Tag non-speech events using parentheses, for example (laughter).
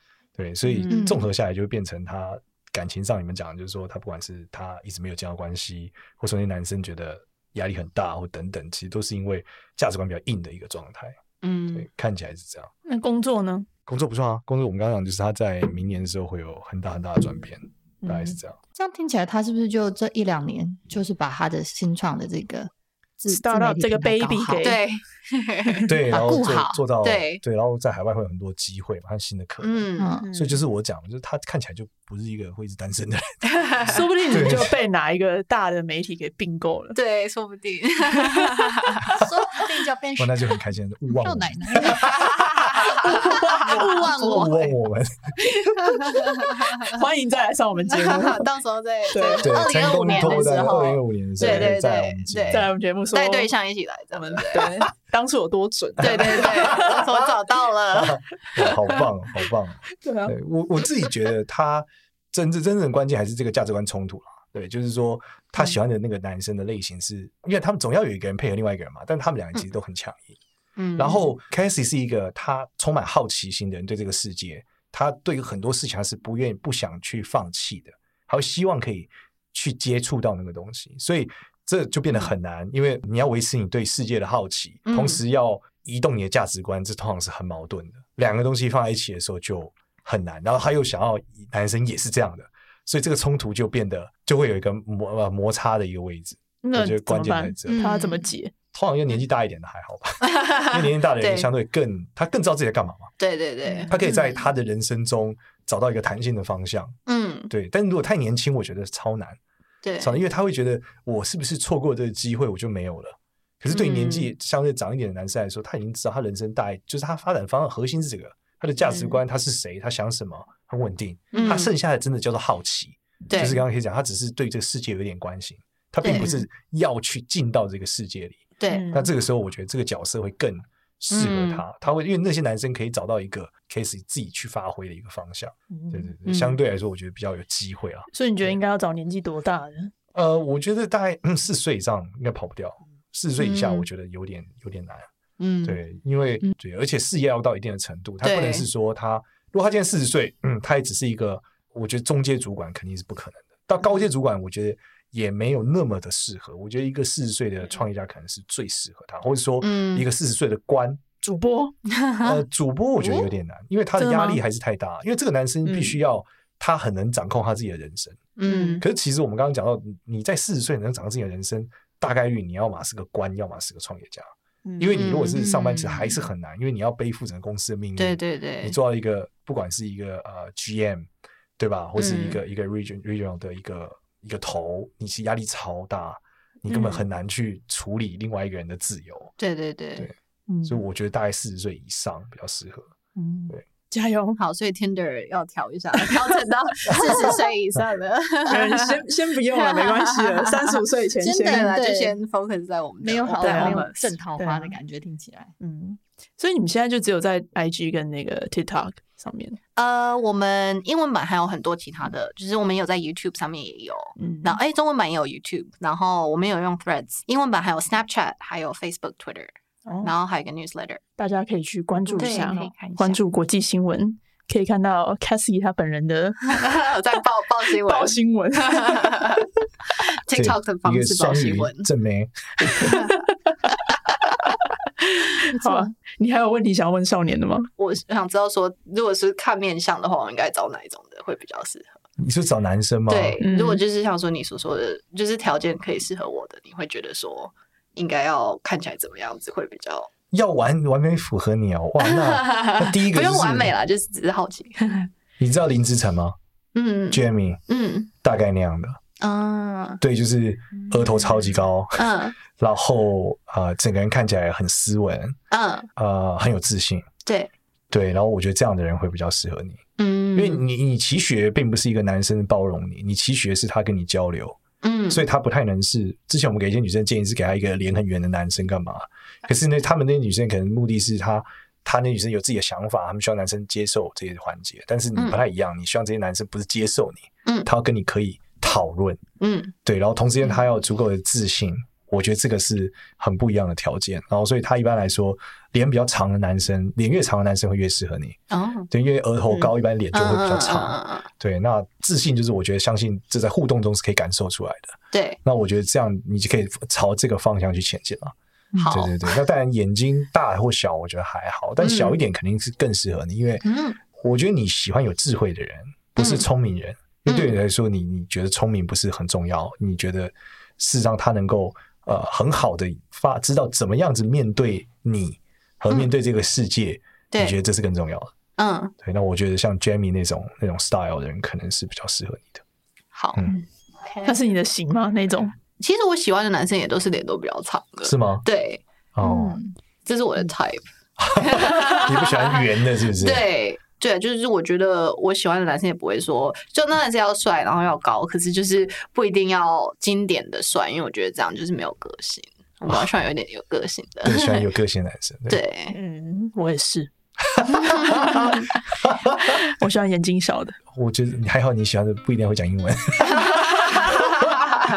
对，所以嗯综合下来就会变成他感情上你们讲，的就是说他不管是他一直没有建到关系，或者说那男生觉得压力很大，或等等，其实都是因为价值观比较硬的一个状态。对，嗯，看起来是这样。那工作呢？工作不算啊，工作我们刚刚讲就是他在明年的时候会有很大很大的转变，嗯大概是这样。这样听起来，他是不是就这一两年，就是把他的新创的这个自 Startup 自媒这体个平台搞 baby 好给对， (laughs) 对，然把后顾做好做到对然后在海外会有很多机会嘛，和新的可能。 (laughs) 嗯，嗯，所以就是我讲，就是他看起来就不是一个会一直单身的人。说不定你 (laughs) 对就被哪一个大的媒体给并购 (laughs) 了。对，说不定。说不定就变哇，那就很开心，勿忘少 (laughs) 我 (laughs) 们奶，奶，勿忘勿我。忘我们，欢迎再来上我们节目，到时候再对在二 (laughs) 对，零成二五功年透过的在时二零二候，五年的时候对对在对再来我们节目对我们节目说哎带对象一起来，咱们对当初有多准？啊对对对，到时候找到 (laughs) 了，哇好棒，好 (laughs) 棒。对啊，对我我自己觉得他真正真正的关键还是这个价值观冲突啦。对，就是说他嗯喜欢的那个男生的类型是，因为他们总要有一个人配合另外一个人嘛，但他们两个其实都很强硬。嗯然后 Cassie 是一个他充满好奇心的人，对这个世界，他对于很多事情他是不愿意、不想去放弃的，还有希望可以去接触到那个东西，所以这就变得很难，因为你要维持你对世界的好奇，嗯同时要移动你的价值观，这通常是很矛盾的。两个东西放在一起的时候就很难，然后他又想要男生也是这样的，所以这个冲突就变得就会有一个摩呃摩擦的一个位置。那我觉得怎关么键在办？这。嗯他怎么解？通常因为年纪大一点的还好吧，因为年纪大的人对嗯相对更他更知道自己在干嘛嘛，对对对，他可以在他的人生中找到一个弹性的方向。嗯，对，但如果太年轻，我觉得超难，对，超难，因为他会觉得我是不是错过这个机会，我就没有了。可是对年纪嗯相对长一点的男生来说，他已经知道他人生大，就是他发展方向核心是这个，他的价值观，他是谁，他想什么，很稳定。嗯他剩下的真的叫做好奇，对就是刚刚可以讲，他只是对这个世界有点关心，他并不对是要去进到这个世界里。对嗯那这个时候，我觉得这个角色会更适嗯合他，他会因为那些男生可以找到一个 Casey 自己去发挥的一个方向，对对对，嗯相对来说，我觉得比较有机会啊。所以你觉得应该要找年纪多大的？呃，我觉得大概嗯四十岁以上应该跑不掉，四十岁以下嗯我觉得有点有点难，嗯，对，因为对，而且事业要到一定的程度，他不能对是说他，如果他今年四十岁，嗯，他也只是一个，我觉得中阶主管肯定是不可能的，到高阶主管，我觉得。也没有那么的适合，我觉得一个四十岁的创业家可能是最适合他，或者说嗯一个四十岁的官，主播呃，主播我觉得有点难，因为他的真的压吗力还是太大。因为这个男生必须要他很能掌控他自己的人生。嗯可是其实我们刚刚讲到，你你在四十岁能掌控自己的人生，大概率你要嘛是个官，要么是个创业家。因为你如果是上班，其实还是很难，因为你要背负整个公司的命运。对对对，你做到一个不管是一个呃 GM 对吧，或是一个、一个 region regional 的一个一个头，你是压力超大，你根本嗯很难去处理另外一个人的自由。对对对，嗯所以我觉得大概四十岁以上比较适合。加 (laughs)！油好，所以 Tinder 要调一下，调整到四十岁以 (laughs) 上的，嗯先先不用 (laughs) 了，没关系了，三十五岁以前真的先。啊对啦，就对先 focus 在我们的没有好对对没啊我有们正桃对花啊的感觉，听起来。嗯，所以你们现在就只有在 IG 跟那个 TikTok 上面。呃，我们英文版还有很多其他的，就是我们有在 YouTube 上面也有，嗯，然后哎，中文版也有 YouTube，然后我们有用 Threads，英文版还有 Snapchat，还有 Facebook、Twitter，哦然后还有一个 newsletter。 (laughs) 大家可以去关注一对下可以看一，下关注国际新闻，可以看到 Cassie 她本人的我在报报新闻报新 (laughs) 闻。啊，TikTok 的方一个式报双新语闻。正妹，好啊，你还有问题想要问少年的吗？我想知道说，如果是看面相的话，我应该找哪一种的会比较适合？你是找男生吗？对，嗯如果就是像说你所说的，就是条件可以适合我的，你会觉得说应该要看起来怎么样子会比较？要完完美符合你 (laughs) 哦。哇，那那第一个不用就是完美啦，就是只是好奇。你知道林志成吗嗯？Jamie 嗯大概那样的，嗯对，就是额头超级高，嗯然后呃，整个人看起来很斯文，嗯，呃，很有自信。对，对，然后我觉得这样的人会比较适合你，嗯，因为你你期许并不是一个男生包容你，你期许是他跟你交流，嗯，所以以他不太能是之前我们啊给一些女生建议是给她一个脸很圆的男生干嘛？可是呢，他们那些女生可能目的是她他那女生有自己的想法，他们希望男生接受这些环节，但是你不太一样，你希望这些男生不是接受你，嗯他要跟你可以讨论，嗯对，然后同时间他要有足够的自信，我觉得这个是很不一样的条件。然后所以他一般来说，脸比较长的男生，脸越长的男生会越适合你，哦，对，因为额头嗯高，一般脸就会比较长。嗯嗯嗯嗯嗯对，那自信就是我觉得相信这在互动中是可以感受出来的。对，那我觉得这样你就可以朝这个方向去前进了。嗯好，对对对，那当然眼睛大或小，我觉得还好，但小一点肯定是更适合你，因为嗯我觉得你喜欢有智慧的人，不是聪明人。因为对嗯你来说，你你觉得聪明不是很重要，你觉得事实上他能够呃很好的发知道怎么样子面对你和面对这个世界，嗯对你觉得这是更重要的。嗯，对，那我觉得像 Jamie 那种那种 style 的人，可能是比较适合你的。好。嗯 OK 那是你的型吗？那种其实我喜欢的男生也都是脸都比较长的，是吗？对，哦，这是我的 type。你不喜欢圆的，是不是？，对对，就是我觉得我喜欢的男生也不会说，就当然是要帅，然后要高，可是就是不一定要经典的帅，因为我觉得这样就是没有个性。我比较喜欢有点有个性的，对，喜欢有个性的男生。对，对， (laughs) 嗯，我也是。我喜欢眼睛小的，我觉得你还好，你喜欢的不一定会讲英文，